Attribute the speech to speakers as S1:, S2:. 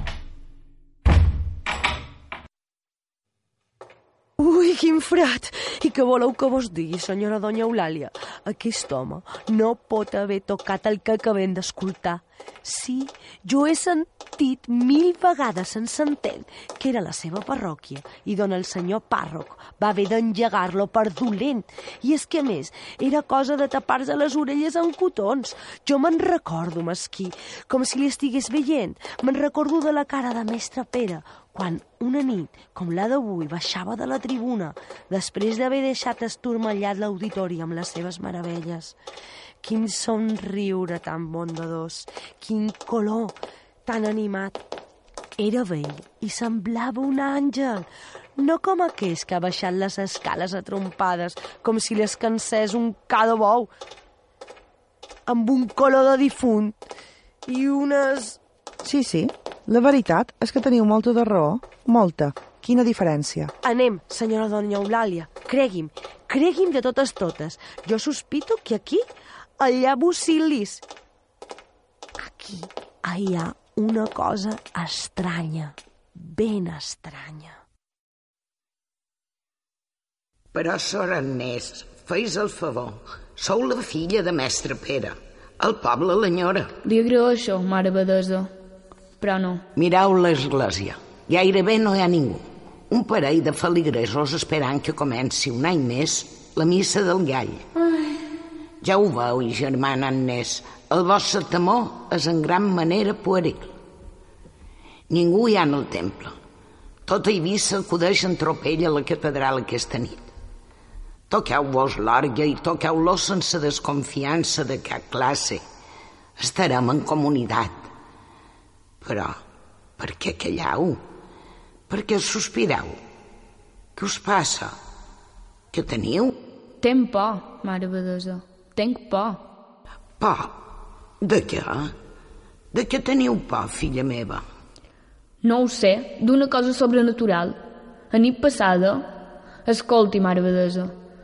S1: Frat! I què voleu que vos digui, senyora doña Eulàlia? Aquest home no pot haver tocat el que acabem d'escoltar. Sí, jo he sentit mil vegades en s'entén que era la seva parròquia i don el senyor pàrroc va haver d'engegar-lo per dolent. I és que, a més, era cosa de tapar-se les orelles amb cotons. Jo me'n recordo, mesquí, com si li estigués veient. Me'n recordo de la cara de mestre Pere, quan una nit, com la d'avui, baixava de la tribuna, després d'haver deixat esturmallat l'auditori amb les seves meravelles. Quin somriure tan bondadós, quin color tan animat. Era vell i semblava un àngel, no com aquells que ha baixat les escales atrompades, com si les cansés un ca de bou, amb un color de difunt i unes...
S2: Sí, sí, la veritat és que teniu molta de raó, molta. Quina diferència?
S1: Anem, senyora doña Eulàlia, cregui'm, cregui'm de totes totes. Jo sospito que aquí allà bucilis. Aquí hi ha una cosa estranya, ben estranya.
S3: Però, sor Agnès, feis el favor. Sou la filla de mestre Pere. El poble l'enyora.
S4: Li agraeixo, mare Badesa, però no.
S3: Mireu l'església. Gairebé no hi ha ningú. Un parell de feligresos esperant que comenci un any més la missa del gall.
S4: Ai.
S3: Ja ho veu, germana Agnès, el vostre temor és en gran manera pueril. Ningú hi ha en el temple. Tota Eivissa acudeix en tropell a la catedral aquesta nit. Toqueu-vos l'orga i toqueu-lo sense desconfiança de cap classe. Estarem en comunitat. Però, per què calleu? Per què sospireu? Què us passa? Què teniu?
S4: Tenc por, mare Badesa. Tenc por.
S3: Por? De què? De què teniu por, filla meva?
S4: No ho sé, d'una cosa sobrenatural. A nit passada... Escolti, mare Badesa,